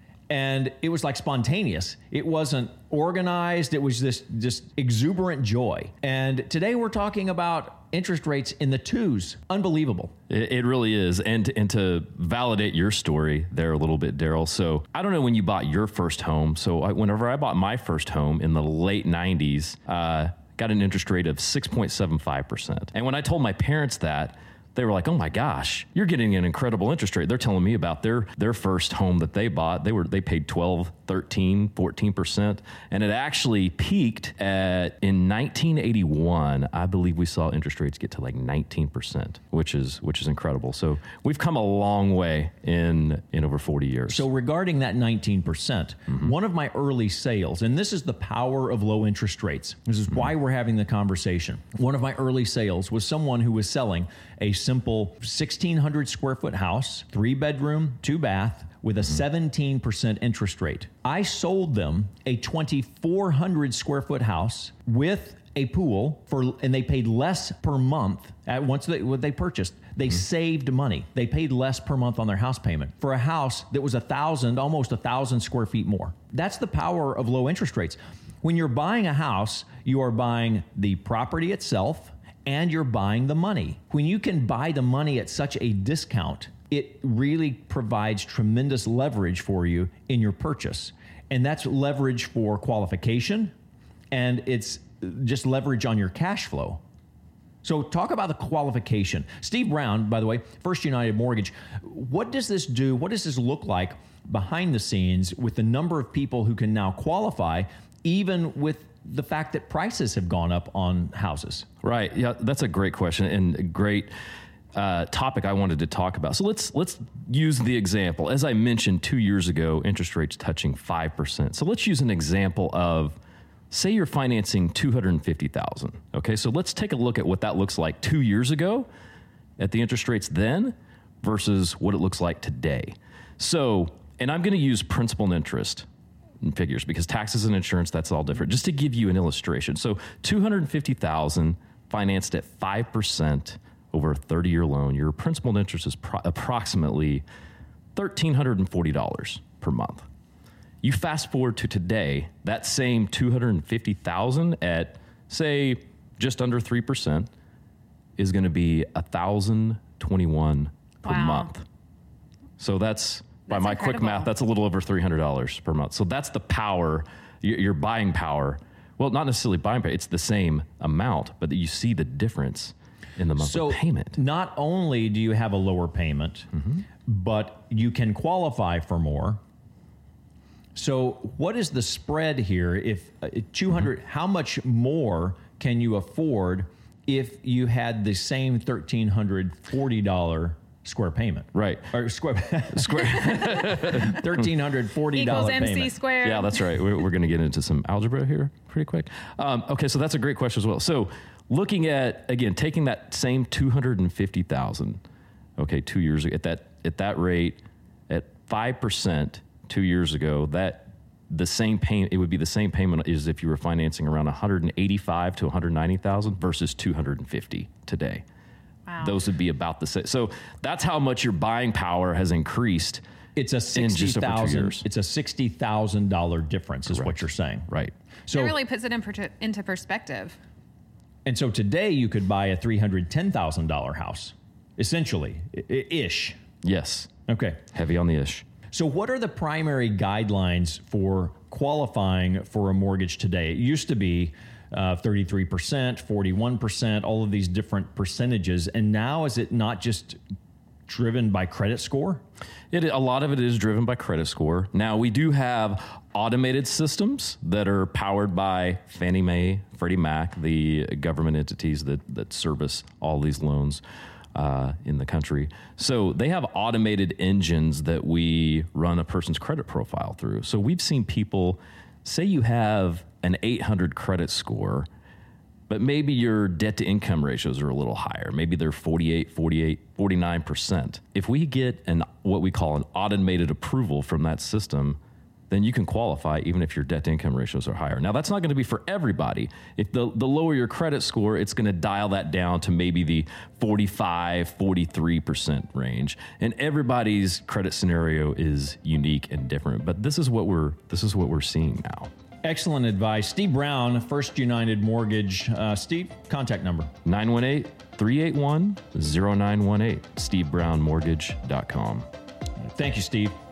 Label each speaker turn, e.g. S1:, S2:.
S1: and it was like spontaneous. It wasn't organized. It was this just exuberant joy. And today we're talking about interest rates in the twos. Unbelievable.
S2: It, really is. And and to validate your story there a little bit, Darryl. So I don't know when you bought your first home. So I, whenever I bought my first home in the late '90s. Uh, got an interest rate of 6.75%. And when I told my parents that, they were like, "Oh my gosh, you're getting an incredible interest rate." They're telling me about their their first home that they bought. They were they paid 12, 13, 14%, and it actually peaked at in 1981. I believe we saw interest rates get to like 19%, which is which is incredible. So, we've come a long way in in over 40 years.
S1: So, regarding that 19%, percent mm hmm one of my early sales, and this is the power of low interest rates. This is mm-hmm. why we're having the conversation. One of my early sales was someone who was selling a simple 1,600 square foot house, three bedroom, two bath, with a 17% interest rate. I sold them a 2,400 square foot house with a pool for, and they paid less per month at once they, what they purchased. They mm-hmm. saved money. They paid less per month on their house payment for a house that was a thousand, almost a thousand square feet more. That's the power of low interest rates. When you're buying a house, you are buying the property itself and you're buying the money. When you can buy the money at such a discount, it really provides tremendous leverage for you in your purchase. And that's leverage for qualification and it's just leverage on your cash flow. So, talk about the qualification. Steve Brown, by the way, First United Mortgage, what does this do? What does this look like behind the scenes with the number of people who can now qualify, even with the fact that prices have gone up on houses?
S2: Right. Yeah, that's a great question and a great uh, topic I wanted to talk about. So let's let's use the example. As I mentioned two years ago, interest rates touching five percent. So let's use an example of say you're financing two hundred and fifty thousand. Okay, so let's take a look at what that looks like two years ago at the interest rates then versus what it looks like today. So, and I'm going to use principal and interest figures because taxes and insurance that's all different. Just to give you an illustration, so two hundred fifty thousand financed at five percent over a thirty year loan, your principal and interest is pro- approximately thirteen hundred and forty dollars per month. You fast forward to today, that same 250,000 at say just under 3% is going to be 1021 per
S3: Wow.
S2: month. So that's, by
S3: That's
S2: my quick math, that's a little over $300 per month. So that's the power, your, your buying power. Well, not necessarily buying power, it's the same amount, but you see the difference in the monthly
S1: So
S2: payment.
S1: not only do you have a lower payment, but you can qualify for more. So what is the spread here? If uh, 200, how much more can you afford if you had the same $1,340 square payment?
S2: Right.
S1: Or square,
S2: Square.
S1: $1,340
S3: Equals
S1: payment.
S3: MC squared.
S2: Yeah, that's right. We're, we're going to get into some algebra here pretty quick. Um, okay, so that's a great question as well. So, looking at again, taking that same two hundred and fifty thousand, okay, two years ago at that at that rate, at five percent two years ago, that the same payment it would be the same payment as if you were financing around one hundred and eighty five to one hundred ninety thousand versus two hundred and fifty today.
S3: Wow.
S2: Those would be about the same. So that's how much your buying power has increased.
S1: It's a
S2: In just
S1: sixty
S2: over two
S1: thousand.
S2: years.
S1: It's a sixty thousand dollar difference, is what you're saying.
S2: Right.
S1: So
S3: it really puts it in per- into perspective.
S1: And so today you could buy a $310,000 house, essentially, i- i- ish.
S2: Yes.
S1: Okay.
S2: Heavy on the ish.
S1: So, what are the primary guidelines for qualifying for a mortgage today? It used to be uh, 33%, 41%, all of these different percentages. And now is it not just driven by credit score?
S2: It, a lot of it is driven by credit score. Now, we do have automated systems that are powered by Fannie Mae, Freddie Mac, the government entities that, that service all these loans uh, in the country. So they have automated engines that we run a person's credit profile through. So we've seen people say you have an 800 credit score but maybe your debt to income ratios are a little higher. Maybe they're 48, 48, 49%. If we get an what we call an automated approval from that system, then you can qualify even if your debt to income ratios are higher. Now that's not going to be for everybody. If the, the lower your credit score, it's going to dial that down to maybe the 45, 43% range. And everybody's credit scenario is unique and different. But this is what we're this is what we're seeing now.
S1: Excellent advice. Steve Brown, First United Mortgage. Uh, Steve, contact number.
S2: 918 381 0918. SteveBrownMortgage.com.
S1: Thank you, Steve.